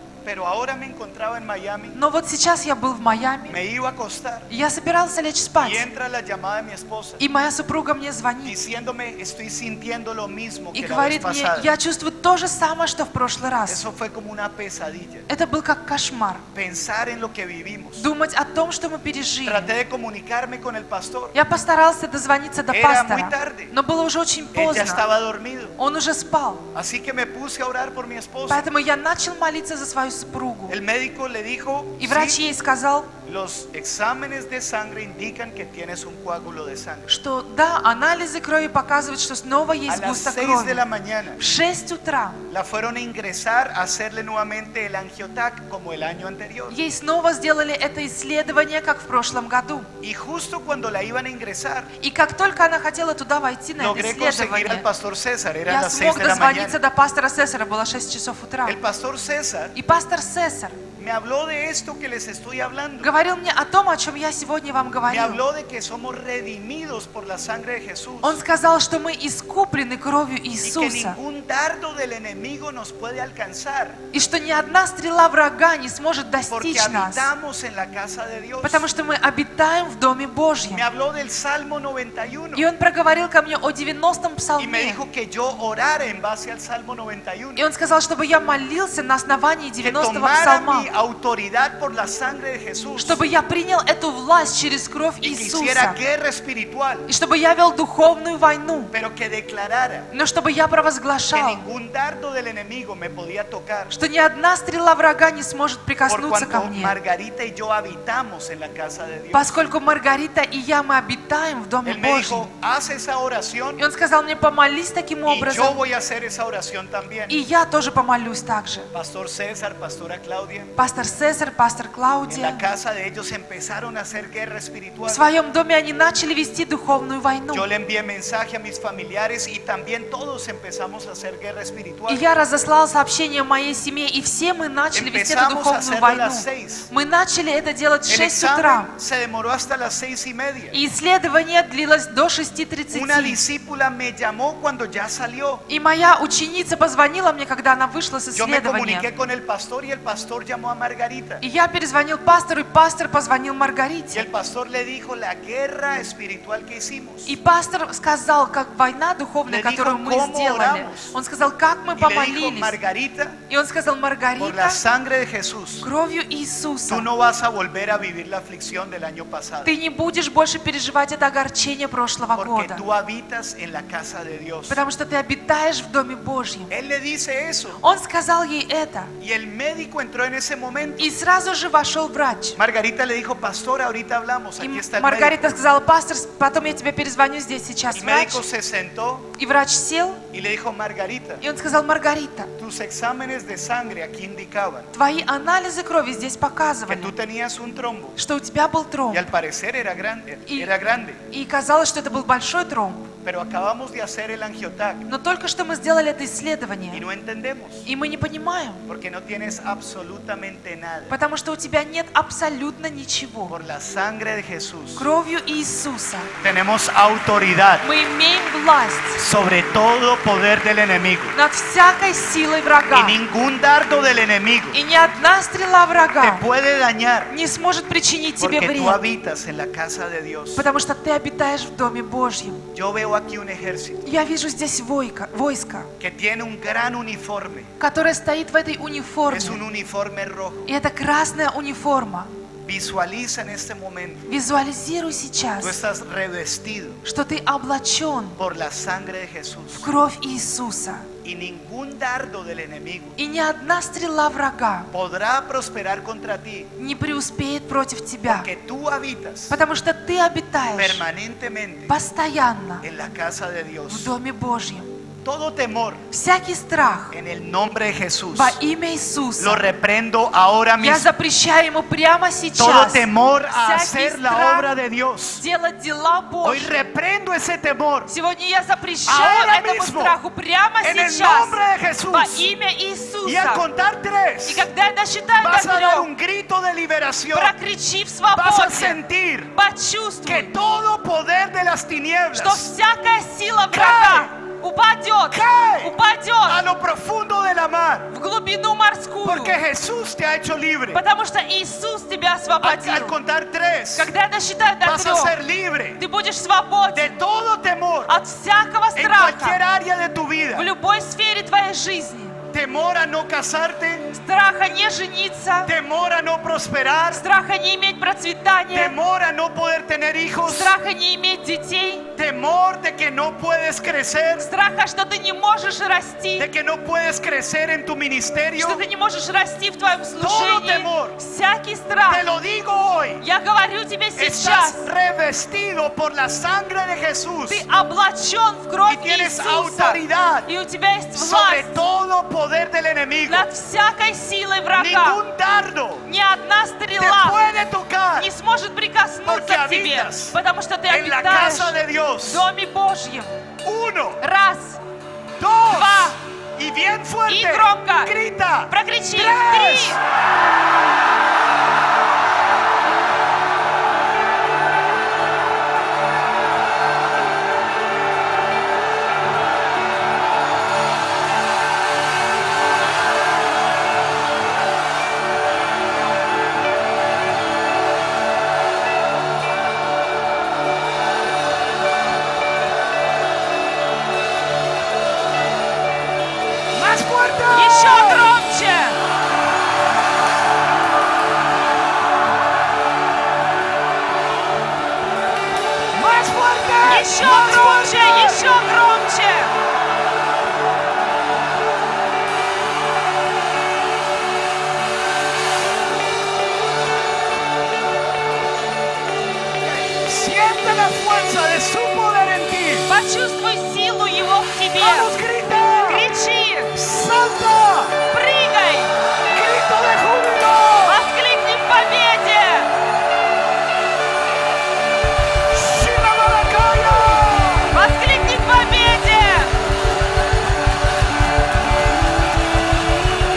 Pero ahora me encontraba en Miami, Но вот сейчас я был в Майами, me iba a acostar и я собирался лечь спать. y entra la llamada de mi esposa И моя супруга мне звонит diciéndome estoy sintiendo lo mismo и que la vez говорит мне, я чувствую то же самое, что в прошлый раз. Eso fue como una pesadilla. Это был как кошмар. Pensar en lo que vivimos. Думать о том, что мы пережили. Traté de comunicarme con el pastor. Я постарался дозвониться до Era muy пастора, tarde. но было уже очень Él ya поздно. estaba dormido. Он уже спал. Así que me puse a orar por mi esposa. Поэтому я начал молиться за свою супругу. El médico le dijo, И врач "Sí, ей сказал, los exámenes de sangre indican que tienes un coágulo de sangre. что да, анализы крови показывают, что снова A есть las сгусток 6 de la крови. mañana В 6 утра la fueron a ingresar a hacerle nuevamente el angiotac como el año anterior. ей снова сделали это исследование, как в прошлом году. Y justo cuando la iban a ingresar, И как только она хотела туда войти на это logré conseguir al исследование, pastor César, eran я las 6 смог de la дозвониться до пастора Сесара, было 6 часов утра. El pastor César И пастор Сесар me habló de esto que les estoy hablando. говорил мне о том, о чем я сегодня вам Me говорил. habló de que somos redimidos por la sangre de Jesús. Он сказал, что мы искуплены кровью Y que Иисуса. ningún dardo del enemigo nos puede alcanzar. И что ни одна стрела врага не сможет Porque достичь нас. habitamos en la casa de Dios. Потому что мы обитаем в Доме Me Божьем. habló del Salmo 91. И он проговорил ко мне о 90-м Y me псалме. dijo que yo orara en base al Salmo 91. И он сказал, чтобы я молился на основании Que 90-го tomara псалма. Autoridad por la sangre de Jesús. Чтобы я принял эту власть через кровь Y que Иисуса. guerra espiritual. И чтобы я вел духовную войну. Pero que declarara Но чтобы я que провозглашал, ningún dardo del enemigo me podía tocar. что ни одна стрела врага не сможет прикоснуться ко мне. Margarita y yo habitamos en la casa de Dios. Поскольку Маргарита и я, мы обитаем в Доме Él Божьем. haz esa oración И он сказал мне, помолись таким y yo образом. voy a hacer esa oración también. И я тоже помолюсь так же. Pastor César, Pastora Claudia, пастор Цезарь, пастор En la Клаудия. casa de ellos empezaron a hacer guerra В своем доме они начали вести духовную войну. Yo le envié mensaje a mis familiares y también todos empezamos a hacer guerra И я разослала сообщение моей семье, и все мы начали вести эту духовную войну. Мы начали это делать в El 6 утра. se demoró hasta las seis y media. И исследование длилось до Una 6.30. discípula me llamó cuando ya salió. И моя ученица позвонила мне, когда она вышла с Yo me comuniqué исследования. con el pastor y el pastor llamó a Margarita. И я перезвонил пастору, и пастор позвонил Y Маргарите. el pastor le dijo la guerra espiritual que hicimos. И пастор сказал, как война духовная, Le dijo, которую мы «¿Cómo сделали. oramos?» Он сказал, как мы Y le dijo, помолились. Margarita, И он сказал, por la Маргарита, sangre de Jesús, кровью tú Иисуса, no vas a volver a vivir la aflicción del año pasado. ты не будешь больше переживать это огорчение прошлого Porque года. tú habitas en la casa de Dios. Потому что ты обитаешь в Доме Божьем. Él le dice eso. Он сказал ей это. Y el médico entró en ese momento. И сразу же вошел врач. Margarita le dijo, pastor, ahorita hablamos, aquí está el Маргарита médico. сказала, пастор, потом я тебе перезвоню здесь сейчас El врач. médico se sentó И врач сел, y le dijo, Margarita, и он сказал, Маргарита, tus exámenes de sangre aquí indicaban твои анализы крови здесь que показывали, tú tenías un trombo. что у тебя был тромб. Y al parecer era grande, Y- era grande. И казалось, что это был большой тромб. Pero acabamos de hacer el angiotac Но только что мы сделали это y исследование, no entendemos. и мы не понимаем, Porque no tienes absolutamente nada. потому что у тебя нет абсолютно ничего. Por la sangre de Jesús Кровью Иисуса tenemos autoridad мы имеем власть sobre todo poder del enemigo. над всякой силой Y врага. ningún dardo del enemigo И ни одна стрела te врага puede dañar не сможет причинить тебе porque tú вред, habitas en la casa de Dios. потому что ты обитаешь в Доме Божьем. Yo veo aquí un ejército Я вижу здесь войко, войско, que tiene un gran uniforme. которое стоит в этой униформе. Es un uniforme rojo. И это красная униформа. Visualiza en este momento. Визуализируй Tú сейчас, estás revestido что ты облачен por la sangre de в Jesús. кровь Иисуса. Y ningún dardo del enemigo И ни одна стрела врага podrá prosperar contra ti. не преуспеет против тебя. Porque tú habitas Потому что ты обитаешь permanentemente постоянно en la casa de в Dios. Доме Божьем. Todo temor. En el nombre de Jesús. Lo reprendo ahora mismo. Todo temor a hacer la obra de Dios. Hoy reprendo ese temor. Ahora mismo. en el nombre de Jesús. Y al contar tres. Vas a dar un grito de liberación. Vas a sentir. Que todo poder de las tinieblas. Упадет, Cae. a упадет lo profundo de la mar. в глубину морскую, Porque Jesús te ha hecho libre. потому что Иисус тебя Al, освободил. al contar tres Когда я досчитаю до vas a ser трех, libre ты будешь свободен todo temor от всякого en cualquier страха área de tu vida. в любой сфере твоей жизни. Temor a no casarte. Страха не жениться. Temor a no prosperar. Страха не иметь процветания. Temor a no poder tener hijos. Страха не иметь детей. Temor de que no puedes crecer. Страха, что ты не можешь расти. De que no puedes crecer en tu ministerio. Что ты не можешь расти в твоем служении. Todo temor. Всякий страх. Te lo digo hoy. Я говорю тебе сейчас. Estás revestido por la sangre de Jesús. Ты облачен в кровь Иисуса. Y tienes autoridad. И у тебя есть власть. Sobre todo por poder del enemigo. над всякой силой врага. Ningún dardo Ни одна te стрела puede tocar не сможет прикоснуться к тебе, потому что ты en la обитаешь casa de в Dios. Доме Божьем. Uno, Раз, dos Два. y bien fuerte. Y громко. Grita. прокричи, Tres. три.